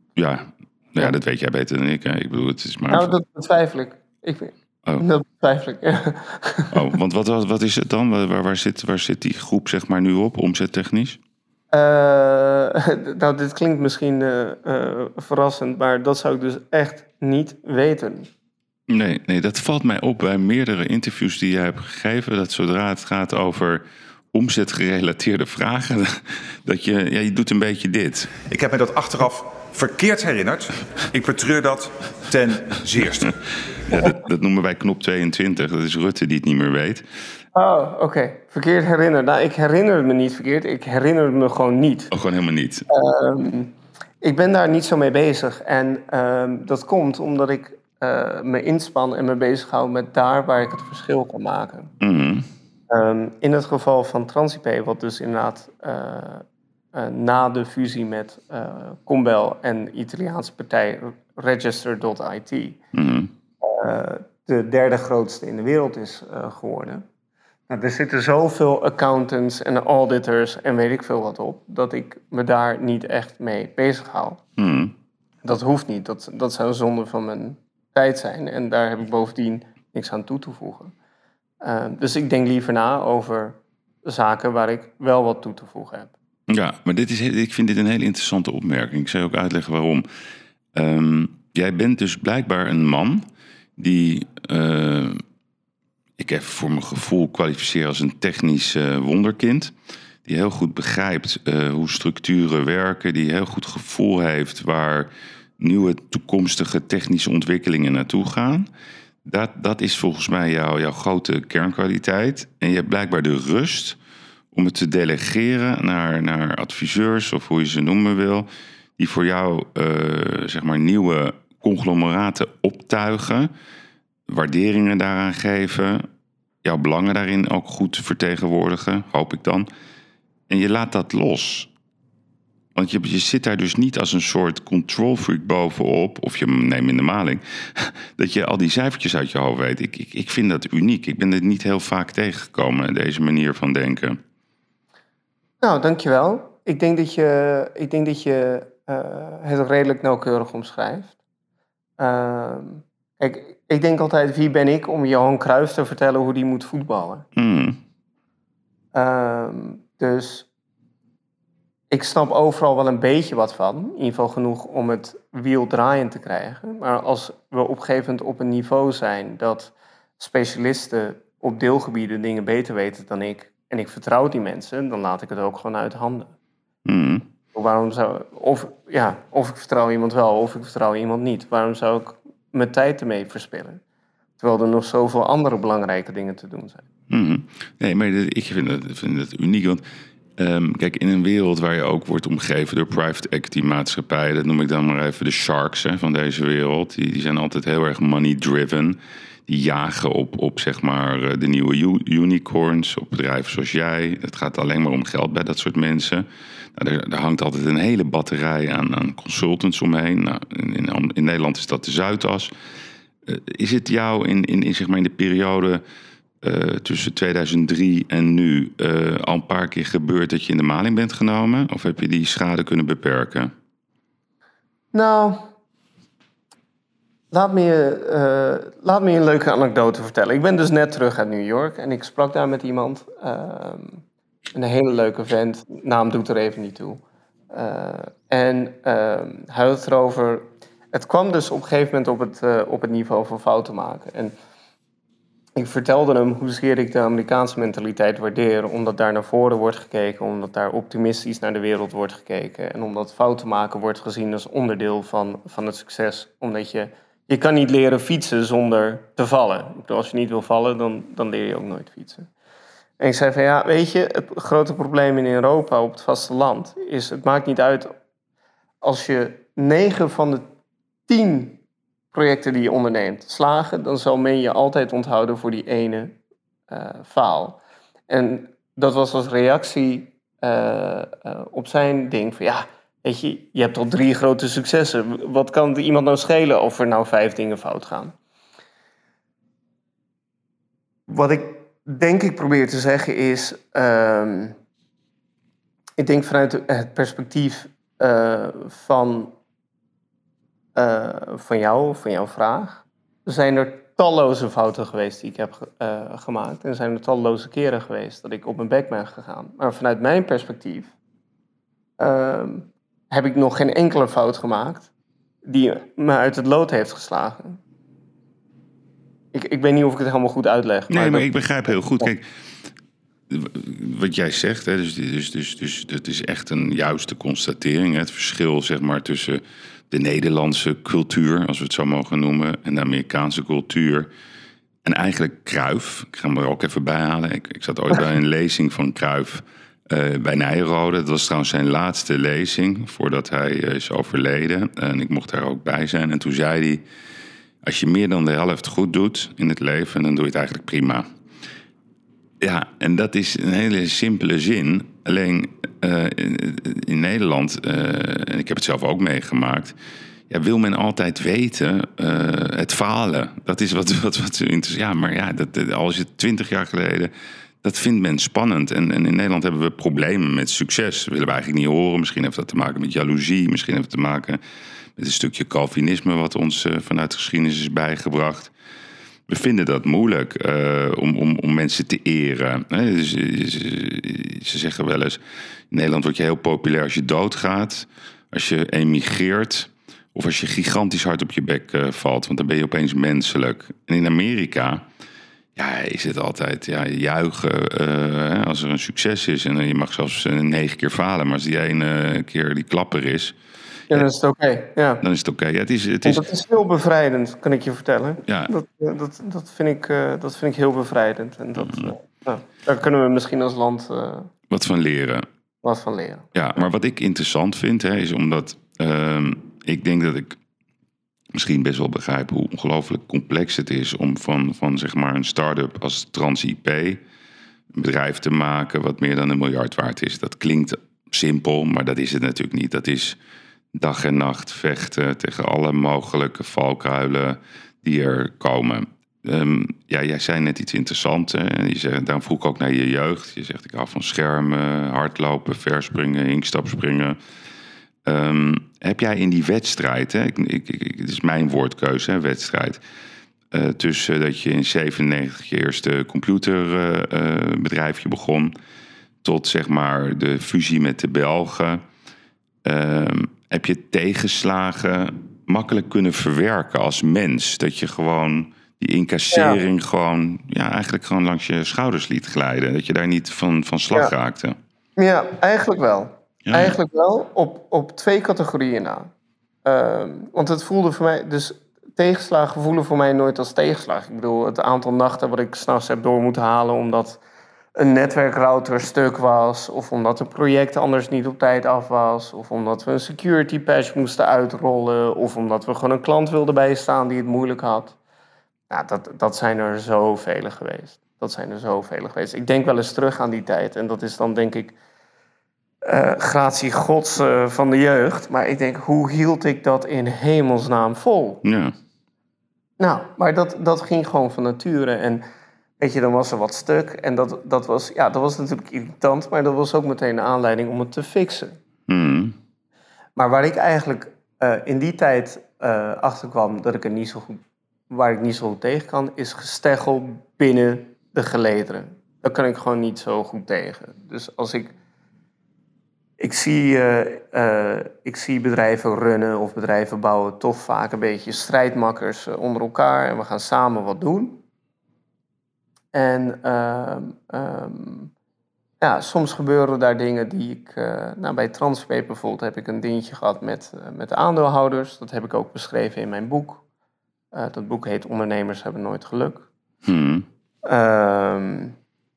Ja, nou ja, Ja. dat weet jij beter dan ik. Hè. Ik bedoel, het is maar. Nou, dat betwijfel ik. ik Oh. Dat betwijfel ik. oh, want wat, wat, wat is het dan? Waar, waar, waar zit, waar zit die groep zeg maar nu op, omzettechnisch? Eh, nou, dit klinkt misschien eh, eh, verrassend, maar dat zou ik dus echt niet weten. Nee, nee, dat valt mij op bij meerdere interviews die jij hebt gegeven. Dat zodra het gaat over omzetgerelateerde vragen, dat je, ja, je doet een beetje dit. Ik heb me dat achteraf verkeerd herinnerd. Ik betreur dat ten zeerste. Ja, dat, dat noemen wij knop 22. Dat is Rutte die het niet meer weet. Oh, oké. Verkeerd herinneren. Nou, ik herinner het me niet verkeerd. Ik herinner het me gewoon niet. Oh, gewoon helemaal niet. Ehm, ik ben daar niet zo mee bezig. En ehm, dat komt omdat ik eh, me inspan en me bezighoud met daar waar ik het verschil kan maken. Mhm. Ehm, in het geval van TransIP, wat dus inderdaad eh, eh, na de fusie met Combel en de Italiaanse partij Register.it eh, de derde grootste in de wereld is geworden. Nou, er zitten zoveel accountants en auditors en weet ik veel wat op, dat ik me daar niet echt mee bezig hou. Mhm. Dat hoeft niet, dat, dat zou zonde van mijn tijd zijn en daar heb ik bovendien niks aan toe te voegen. Eh, dus ik denk liever na over zaken waar ik wel wat toe te voegen heb. Ja, maar dit is, ik vind dit een hele interessante opmerking. Ik zal je ook uitleggen waarom. Ehm, jij bent dus blijkbaar een man die, eh, ik even voor mijn gevoel kwalificeer als een technisch eh, wonderkind. Die heel goed begrijpt eh, hoe structuren werken. Die heel goed gevoel heeft waar nieuwe toekomstige technische ontwikkelingen naartoe gaan. Dat, dat is volgens mij jouw, jouw grote kernkwaliteit. En je hebt blijkbaar de rust om het te delegeren naar, naar adviseurs of hoe je ze noemen wil, die voor jou eh, zeg maar nieuwe conglomeraten optuigen, waarderingen daaraan geven, jouw belangen daarin ook goed vertegenwoordigen, hoop ik dan. En je laat dat los. Want je, zit daar dus niet als een soort control freak bovenop, of je neemt in de maling, dat je al die cijfertjes uit je hoofd weet. Ik, ik, ik vind dat uniek. Ik ben het niet heel vaak tegengekomen, deze manier van denken. Nou, dankjewel. Ik denk dat je, ik denk dat je uh, het redelijk nauwkeurig omschrijft. Uh, kijk, ik denk altijd, wie ben ik om Johan Cruijff te vertellen hoe die moet voetballen? Hmm. Uh, dus ik snap overal wel een beetje wat van. In ieder geval genoeg om het wiel draaiend te krijgen. Maar als we op een gegeven moment op een niveau zijn dat specialisten op deelgebieden dingen beter weten dan ik. En ik vertrouw die mensen, dan laat ik het ook gewoon uit handen. Hmm. Waarom zou, of, ja, of ik vertrouw iemand wel, of ik vertrouw iemand niet. Waarom zou ik mijn tijd ermee verspillen? Terwijl er nog zoveel andere belangrijke dingen te doen zijn. Hmm. Nee, maar ik vind het, vind uniek. Want um, kijk, in een wereld waar je ook wordt omgeven door private equity maatschappijen, dat noem ik dan maar even de sharks hè, van deze wereld. Die, die zijn altijd heel erg money driven die jagen op, op zeg maar, eh, de nieuwe unicorns, op bedrijven zoals jij. Het gaat alleen maar om geld bij dat soort mensen. Nou, er, hangt altijd een hele batterij aan, aan consultants omheen. Nou, in, in, Nederland is dat de Zuidas. Uh, is het jou in, in, in, zeg in de periode uh, tussen 2003 en nu uh, al een paar keer gebeurd dat je in de maling bent genomen? Of heb je die schade kunnen beperken? Nou, Laat me, laat me een leuke anekdote vertellen. Ik ben dus net terug uit New York en ik sprak daar met iemand. Uh, een hele leuke vent, naam doet er even niet toe. Uh, en ehm, hij had erover. Het kwam dus op een gegeven moment op het, eh, op het niveau van fouten maken. En ik vertelde hem hoezeer ik de Amerikaanse mentaliteit waardeer, omdat daar naar voren wordt gekeken, omdat daar optimistisch naar de wereld wordt gekeken en omdat fouten maken wordt gezien als onderdeel van, van het succes. Omdat je je kan niet leren fietsen zonder te vallen. als je niet wil vallen, dan, dan leer je ook nooit fietsen. En ik zei van ja, weet je, het grote probleem in Europa op het vasteland is, het maakt niet uit als je negen van de tien projecten die je onderneemt slagen, dan zal men je altijd onthouden voor die ene uh, faal. En dat was als reactie uh, uh, op zijn ding van ja, Weet je, je hebt al drie grote successen. Wat kan iemand nou schelen of er nou vijf dingen fout gaan? Wat ik denk ik probeer te zeggen is... Uh, ik denk vanuit het perspectief uh, van, uh, van jou, van jouw vraag... zijn er talloze fouten geweest die ik heb uh, gemaakt. En zijn er talloze keren geweest dat ik op mijn bek ben gegaan. Maar vanuit mijn perspectief... Ehm, heb ik nog geen enkele fout gemaakt die me uit het lood heeft geslagen. Ik, ik weet niet of ik het helemaal goed uitleg. Nee, maar, ik begrijp heel goed. Kijk, wat jij zegt, hè, dus, dus, dus, dus dat is echt een juiste constatering. Hè, het verschil zeg maar, tussen de Nederlandse cultuur, als we het zo mogen noemen, en de Amerikaanse cultuur. En eigenlijk Kruif, ik ga hem er ook even bij halen. Ik, ik zat ooit bij een lezing van Kruif uh, bij Nijrode. Dat was trouwens zijn laatste lezing voordat hij uh, is overleden. En ik mocht daar ook bij zijn. En toen zei hij: Als je meer dan de helft goed doet in het leven, dan doe je het eigenlijk prima. Ja, en dat is een hele simpele zin. Alleen uh, in, Nederland, en ik heb het zelf ook meegemaakt. Ja, wil men altijd weten, het falen. Dat is wat, wat, wat interessant. Ja, maar ja, dat, als je twintig jaar geleden dat vindt men spannend. En, in Nederland hebben we problemen met succes. Dat willen we eigenlijk niet horen. Misschien heeft dat te maken met jaloezie. Misschien heeft het te maken met een stukje Calvinisme... wat ons uh, vanuit de geschiedenis is bijgebracht. We vinden dat moeilijk uh, om, om, om mensen te eren. Dus, ze zeggen wel eens... in Nederland word je heel populair als je doodgaat... als je emigreert... of als je gigantisch hard op je bek valt. Want dan ben je opeens menselijk. En in Amerika ja, is het altijd ja, juichen uh, als er een succes is. En je mag zelfs uh, negen keer falen, maar als die ene keer die klapper is... Ja, dan is het oké. ja. Dan is het oké. Ja, het is, het is... Dat is heel bevrijdend, kan ik je vertellen. Ja. Dat, dat, dat, vind, ik, uh, dat vind ik heel bevrijdend. En dat, mm. nou, daar kunnen we misschien als land... wat van leren. Wat van leren. Ja, maar wat ik interessant vind, hè, is omdat Ehm, ik denk dat ik misschien best wel begrijp hoe ongelooflijk complex het is om van, van zeg maar een start-up als TransIP een bedrijf te maken wat meer dan een miljard waard is. Dat klinkt simpel, maar dat is het natuurlijk niet. Dat is dag en nacht vechten tegen alle mogelijke valkuilen die er komen. Ehm, ja, jij zei net iets interessants. Hè? Je zegt, daarom vroeg ik ook naar je jeugd. Je zegt, ik hou van schermen, hardlopen, verspringen, inkstapspringen. Um, heb jij in die wedstrijd, hè, ik, ik, ik, het is mijn woordkeuze, hè, wedstrijd... Uh, tussen dat je in 97 je eerste computerbedrijfje uh, uh, begon... tot zeg maar de fusie met de Belgen... Um, heb je tegenslagen makkelijk kunnen verwerken als mens? Dat je gewoon die incassering ja. gewoon, ja, eigenlijk gewoon langs je schouders liet glijden. Dat je daar niet van, van slag ja. raakte. Ja, eigenlijk wel. Eigenlijk wel op, op twee categorieën na. Uh, want het voelde voor mij, dus tegenslagen voelen voor mij nooit als tegenslag. Ik bedoel, het aantal nachten wat ik s'nachts heb door moeten halen omdat een netwerkrouter stuk was, of omdat een project anders niet op tijd af was, of omdat we een security patch moesten uitrollen, of omdat we gewoon een klant wilden bijstaan die het moeilijk had. Ja, dat, dat zijn er zoveel geweest. Dat zijn er zoveel geweest. Ik denk wel eens terug aan die tijd. En dat is dan denk ik uh, gratie gods uh, van de jeugd. Maar ik denk, hoe hield ik dat in hemelsnaam vol? Ja. Nou, maar dat, dat ging gewoon van nature. En weet je, dan was er wat stuk. En dat, dat, was, ja, dat was natuurlijk irritant. Maar dat was ook meteen de aanleiding om het te fixen. Mm. Maar waar ik eigenlijk uh, in die tijd achter kwam dat ik er niet zo goed waar ik niet zo goed tegen kan, is gesteggel binnen de gelederen. Daar kan ik gewoon niet zo goed tegen. Dus als ik. Ik zie, uh, uh, ik zie bedrijven runnen of bedrijven bouwen toch vaak een beetje strijdmakkers uh, onder elkaar en we gaan samen wat doen. En um, ja, soms gebeuren daar dingen die ik. nou, bij Transpaper bijvoorbeeld heb ik een dingetje gehad met, met aandeelhouders. Dat heb ik ook beschreven in mijn boek. Dat boek heet Ondernemers hebben nooit geluk. Hmm. Um,